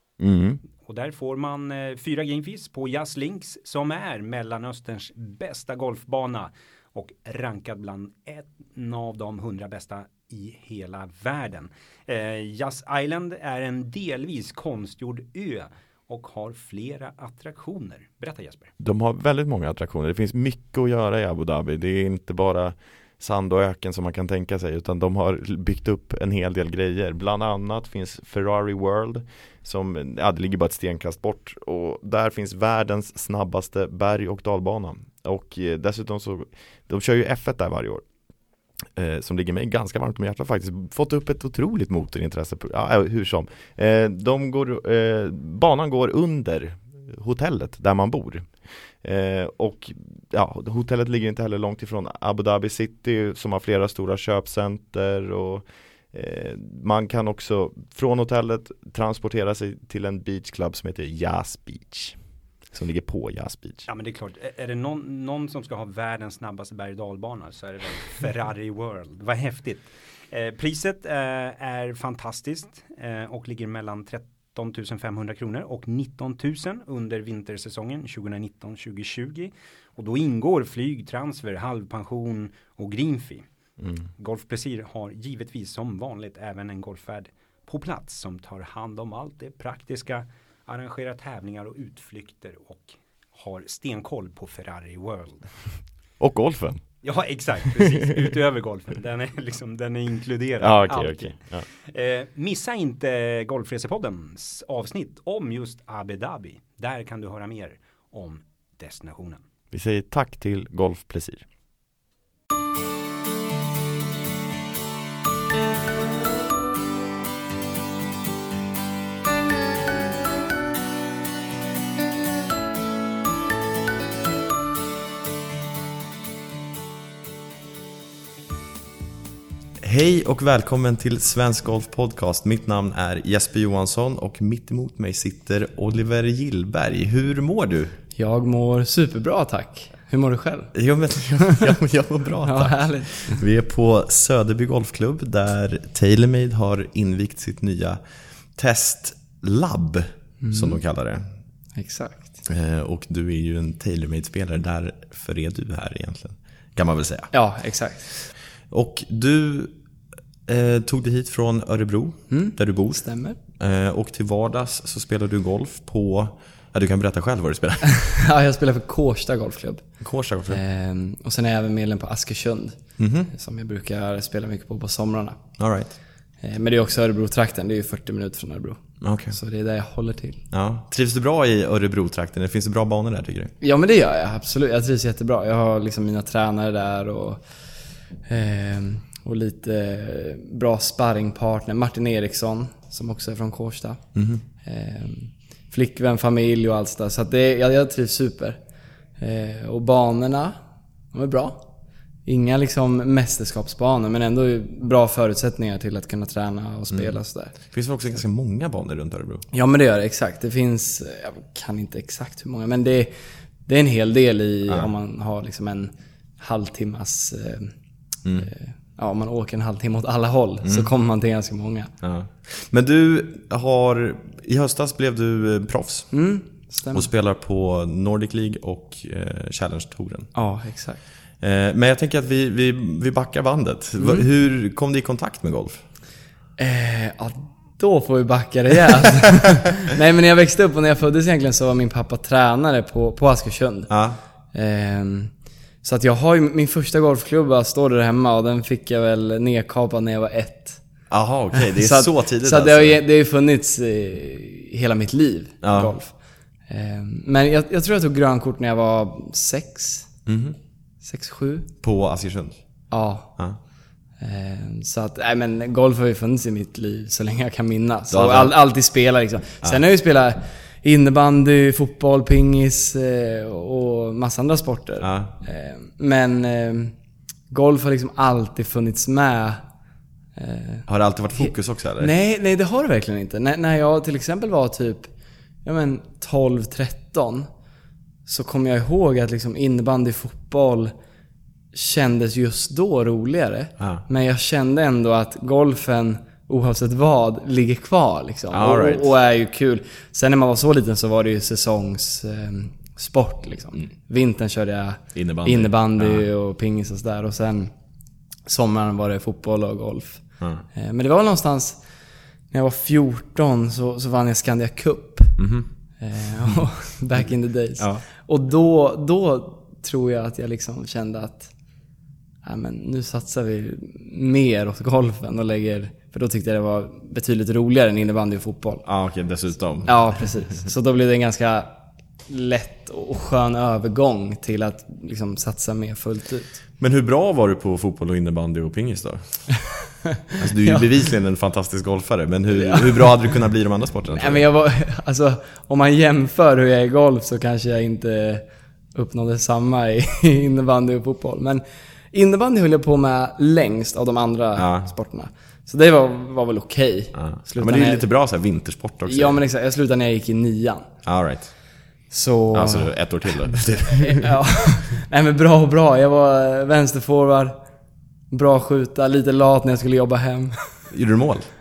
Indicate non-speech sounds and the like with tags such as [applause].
Mm. Och där får man eh, fyra gamefees på Jazzlinks som är Mellanösterns bästa golfbana och rankad bland en av de hundra bästa i hela världen. Eh, Jazz Island är en delvis konstgjord ö och har flera attraktioner. Berätta Jesper. De har väldigt många attraktioner. Det finns mycket att göra i Abu Dhabi. Det är inte bara sand och öken som man kan tänka sig utan de har byggt upp en hel del grejer. Bland annat finns Ferrari World som ja, det ligger bara ett stenkast bort och där finns världens snabbaste berg och dalbana. Och eh, dessutom så, de kör ju F1 där varje år. Eh, som ligger mig ganska varmt om hjärtat faktiskt. Fått upp ett otroligt motorintresse. Ja, eh, hur som. Eh, de går, eh, banan går under hotellet där man bor. Eh, och ja, hotellet ligger inte heller långt ifrån Abu Dhabi City som har flera stora köpcenter och eh, man kan också från hotellet transportera sig till en beachclub som heter Yas Beach. Som ligger på Yas Beach. Ja men det är klart, är, det någon, någon som ska ha världens snabbaste berg och dalbana så är det väl [laughs] Ferrari World. Vad häftigt. Eh, priset eh, är fantastiskt eh, och ligger mellan 13 500 kronor och 19 000 under vintersäsongen 2019-2020. Och då ingår flyg, transfer, halvpension och greenfee. Mm. Golf Plesir har givetvis som vanligt även en golffärd på plats som tar hand om allt det praktiska, arrangerar tävlingar och utflykter och har stenkoll på Ferrari World. Och golfen. Ja, exakt, precis. Utöver golfen. Den är liksom, den är inkluderad. Okej, Alltid. okej. Ja. Eh, missa inte Golfresepoddens avsnitt om just Abu Dhabi. Där kan du höra mer om destinationen. Vi säger tack till Golf Plesir. Hej och välkommen till Svensk Golf Podcast. Mitt namn är Jesper Johansson och mitt emot mig sitter Oliver Gillberg. Hur mår du? Jag mår superbra tack. Hur mår du själv? Jo, men, [laughs] jag, jag mår bra Ja, tack. härligt. Vi är på Söderby Golfklubb där TaylorMade har invigt sitt nya testlab, som de kallar det. Exakt. Eh, Och du är ju en TaylorMade-spelare, därför är du här egentligen. Kan man väl säga. Ja, exakt. Och du eh, tog dig hit från Örebro, där du bor. Stämmer. Eh, och till vardags så spelar du golf på, ja du kan berätta själv vad du spelar. [laughs] Ja, jag spelar för Kårsta Golfklubb. Kårsta Golfklubb. Ehm, och sen är jag även medlem på Askersund. Mhm. Som jag brukar spela mycket på på somrarna. All right. Ehm, men det är också Örebro-trakten. Det är ju 40 minuter från Örebro. Okej. Så det är där jag håller till. Ja. Trivs du bra i Örebro-trakten? Finns det bra banor där tycker du? Ja men det gör jag absolut. Jag trivs jättebra. Jag har liksom mina tränare där och, ehm, och lite bra sparringpartner. Martin Eriksson som också är från Kårsta. Ehm, flickvän, familj och allt sådär. Så att det, jag, jag trivs super. Ehm, och banorna, de är bra. Inga liksom mästerskapsbanor men ändå bra förutsättningar till att kunna träna och spela sådär. Det finns väl också ganska många banor runt Örebro? Ja men det gör det, exakt. Det finns, jag kan inte exakt hur många, men det, det är en hel del i om man har liksom en halvtimmas... Eh, Mm. Eh, ja, om man åker en halvtimme åt alla håll så kommer man till ganska många. Ja. Men du har, i höstas blev du eh, proffs Mm, stämmer. och spelar på Nordic League och eh, Challenge-touren. Ja, exakt. Eh, men jag tänker att vi, vi, vi backar bandet. Va- Hur kom du i kontakt med golf? Eh, ja, då får vi backa rejält. [laughs] Nej men när jag växte upp och när jag föddes egentligen så var min pappa tränare på, på Askersund. Ja. Ehm, så att jag har ju, min första golfklubba står där hemma och den fick jag väl nedkapad när jag var ett. Jaha, okej. Det är [laughs] så, att, tidigt Så att det, alltså. har, ju- det har ju funnits i hela mitt liv, Ja. golf. Ehm, men jag, jag tror jag tog grönkort när jag var sex. Mhm. Sex, sju. På Askersund? Ja. Ja. Ehm, Så att, nej men golf har ju funnits i mitt liv så länge jag kan minnas. Och all, alltid spela liksom. Sen har jag ju spelat innebandy, fotboll, pingis eh, och massa andra sporter. Ja. Ehm, Men ehm, golf har liksom alltid funnits med. Eh, Har det alltid varit fokus också eller? Nej, nej det har det verkligen inte. När, när jag till exempel var typ ja men 12-13 så kommer jag ihåg att liksom innebandy, fotboll kändes just då roligare. Ja. Men jag kände ändå att golfen, oavsett vad, ligger kvar liksom. Right. och, och är ju kul. Sen när man var så liten så var det ju säsongssport liksom. Vintern körde jag Mm. Innebandy. innebandy och pingis och sådär. Och sen sommaren var det fotboll och golf. Ja. Eh, Men det var någonstans när jag var 14 så, så vann jag Skandia Cup. Eh, och [laughs] back in the days. Ja. Och då, då tror jag att jag liksom kände att ja, men nu satsar vi mer åt golfen och lägger... För då tyckte jag det var betydligt roligare än innebandy och fotboll. Ja, okej, dessutom. Ja, precis. Så då blev det en ganska lätt och skön övergång till att liksom satsa mer fullt ut. Men hur bra var du på fotboll och innebandy och pingis då? [laughs] Alltså, du är ju Ja. bevisligen en fantastisk golfare, men hur, hur bra hade du kunnat bli i de andra sporterna? Nej, men jag var, alltså, om man jämför hur jag är i golf så kanske jag inte uppnådde samma i [laughs] innebandy och fotboll. Men innebandy höll jag på med längst av de andra Ja. sporterna. Så det var, var väl okej. Ja. Ja, men det är ju lite bra så här vintersport också. Ja men exakt, jag slutade när jag gick i nian. All right. Så... Alltså ett år till då. [laughs] ja. Nej men bra och bra. Jag var vänsterforward. Bra skjuta, lite lat när jag skulle jobba hem. [laughs] Gjorde du mål?